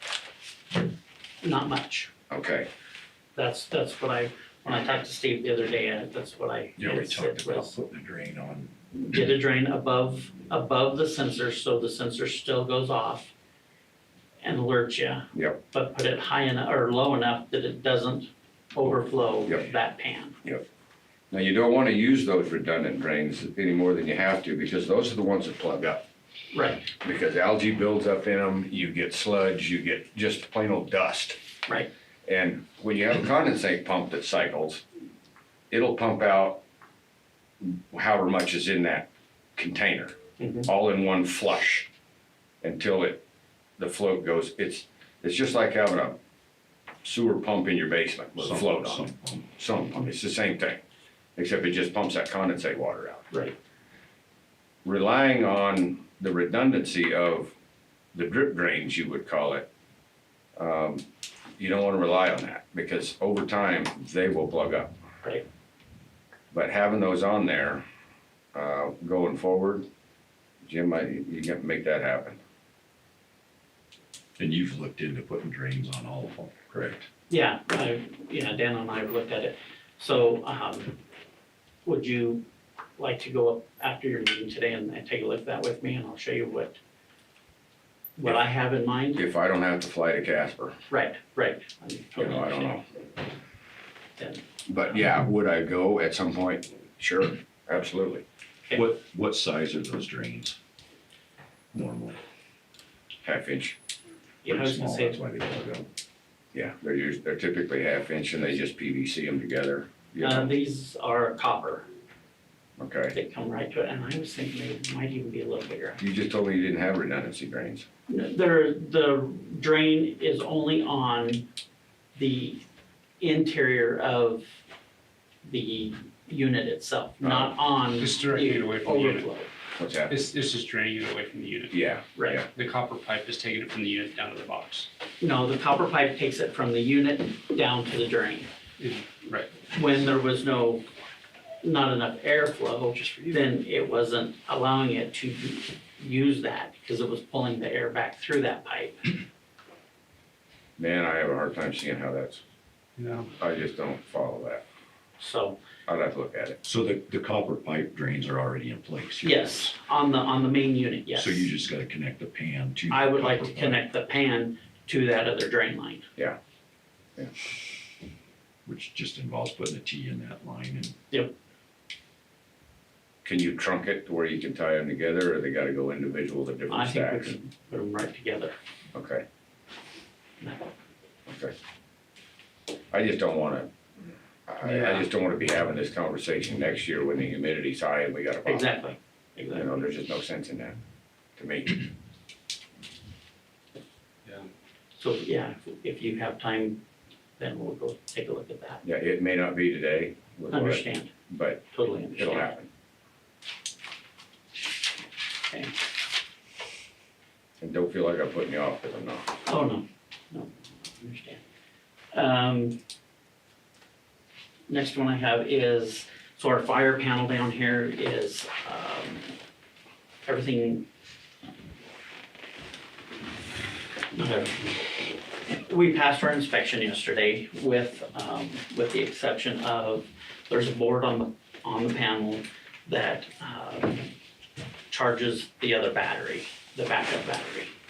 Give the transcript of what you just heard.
not much. Okay, That's, that's what I, when I talked to Steve the other day, uh, that's what I. Yeah, we had said talked about was putting a drain on. Get a drain above, above the sensor, so the sensor still goes off and alerts you. Yep. But put it high enough, or low enough that it doesn't overflow Yep. that pan. now you don't wanna use those redundant drains any more than you have to, because those are the ones that plug up. Right, Because algae builds up in them, you get sludge, you get just plain old dust. right, And when you have a condensate pump that cycles, it'll pump out however much is in that container, Mhm. all in one flush until it, the float goes, it's, it's just like having a sewer pump in your basement with a some- float on it. some- Some pump, it's the same thing, except it just pumps that condensate water out. right, Relying on the redundancy of the drip drains, you would call it, um, you don't want to rely on that because over time they will plug up. right. But having those on there uh, going forward, Jim, I, you got to make that happen. And you've looked into putting drains on all of them, correct? Yeah, I, yeah, Dan and I have looked at it. So, um, would you like to go up after your meeting today and, and take a look at that with me and I'll show you what, what I have in mind? If I don't have to fly to Casper, Right, right. you know, I don't know. Then, But yeah, would I go at some point? Sure, absolutely. Okay. What, what size are those drains normally? Half inch. yeah, I Pretty was gonna small, say, That's why they plug up. Yeah, they're usually, they're typically half inch and they just PVC them together. you uh, know. these are copper. Okay. They come right to it and I was thinking they might even be a little bigger. You just told me you didn't have redundancy drains. There, the drain is only on the interior of the unit itself, not on the It's directly away from the unit. overflow. What's that? It's, it's just draining it away from the unit. Yeah, Right, The copper pipe is taking it from the unit down to the box. no, the copper pipe takes it from the unit down to the drain. Right. When there was no, not enough airflow, then it wasn't allowing it to use that because it was pulling the air back through that pipe. man, I have a hard time seeing how that's, No. I just don't follow that. So, I'd have to look at it. So the, the copper pipe drains are already in place? you're- yes, on the, on the main unit, yes. So you just gotta connect the pan to. I would the like copper to pipe, connect the pan to that other drain line. Which just involves putting a T in that line and Can you trunk it to where you can tie them together, or they gotta go individual to I different think we stacks? can put them right together. Okay. Okay. I just don't wanna, I, I Yeah. just don't wanna be having this conversation next year when the humidity's high and we got a problem. Exactly, You know, exactly. there's just no sense in that, to me. So, yeah, if- if you have time, then we'll go take a look at that. Yeah, it may not be today, with what- Understand, but totally it'll understand. happen. Okay. And don't feel like I'm putting you off, cause I'm not. Oh, no, no, understand. Um, next one I have is, so our fire panel down here is, um, everything. Not everything. We passed our inspection yesterday with, um, with the exception of, there's a board on the, on the panel that, um, charges the other battery, the backup battery,